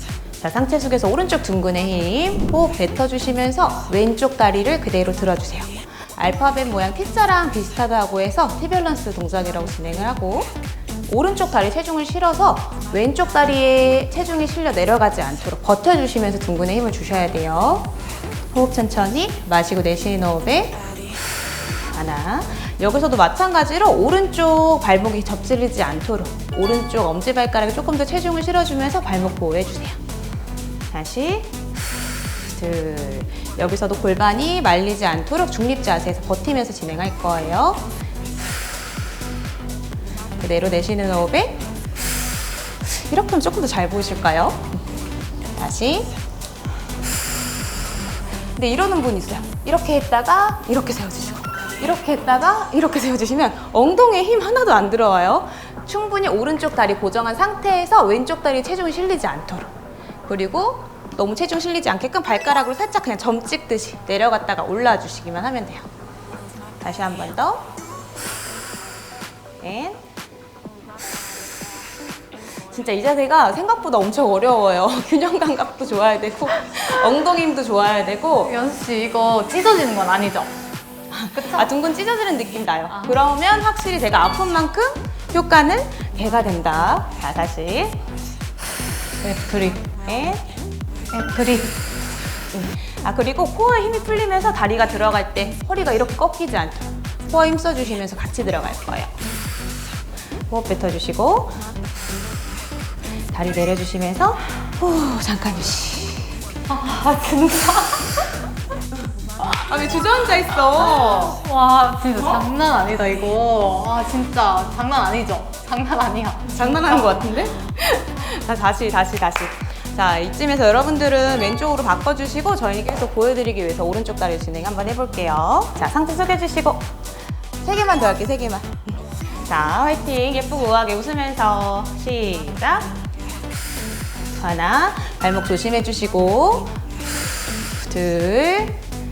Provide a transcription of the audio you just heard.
자, 상체 숙여서 오른쪽 둥근의 힘 호흡 뱉어주시면서 왼쪽 다리를 그대로 들어주세요. 알파벳 모양 T자랑 비슷하다고 해서 티밸런스 동작이라고 진행을 하고 오른쪽 다리 체중을 실어서 왼쪽 다리에 체중이 실려 내려가지 않도록 버텨주시면서 둥근에 힘을 주셔야 돼요. 호흡 천천히 마시고 내쉬는 호흡에 하나. 여기서도 마찬가지로 오른쪽 발목이 접질리지 않도록 오른쪽 엄지발가락에 조금 더 체중을 실어주면서 발목 보호해주세요. 다시 둘. 여기서도 골반이 말리지 않도록 중립 자세에서 버티면서 진행할 거예요. 그대로 내쉬는 호흡에 이렇게 하면 조금 더 잘 보이실까요? 다시 근데 이러는 분 있어요. 이렇게 했다가 이렇게 세워주시고 이렇게 했다가 이렇게 세워주시면 엉덩이에 힘 하나도 안 들어와요. 충분히 오른쪽 다리 고정한 상태에서 왼쪽 다리 체중이 실리지 않도록 그리고 너무 체중 실리지 않게끔 발가락으로 살짝 그냥 점 찍듯이 내려갔다가 올라 주시기만 하면 돼요. 다시 한 번 더. 앤. 진짜 이 자세가 생각보다 엄청 어려워요. 균형 감각도 좋아야 되고 엉덩이 힘도 좋아야 되고 연수 씨 이거 찢어지는 건 아니죠? 아 둥근 찢어지는 느낌 나요. 그러면 확실히 제가 아픈 만큼 효과는 배가 된다. 자 다시 애프리 앤 애프리 아 그리고 코어에 힘이 풀리면서 다리가 들어갈 때 허리가 이렇게 꺾이지 않도록 코어 힘 써주시면서 같이 들어갈 거예요. 호흡 뱉어주시고 다리 내려주시면서 후 잠깐 휴식. 아 진짜? 아왜 주저앉아 있어? 와 진짜 장난 아니다 이거. 아 진짜 장난 아니죠? 장난 아니야. 장난하는 것 같은데? 자, 다시, 다시, 다시. 자, 이쯤에서 여러분들은 왼쪽으로 바꿔주시고 저희 계속 보여드리기 위해서 오른쪽 다리 진행 한번 해볼게요. 자, 상체 숙여주시고 세 개만 더 할게요, 세 개만. 자, 화이팅. 예쁘고 우아하게 웃으면서 시작. 하나, 발목 조심해주시고 둘,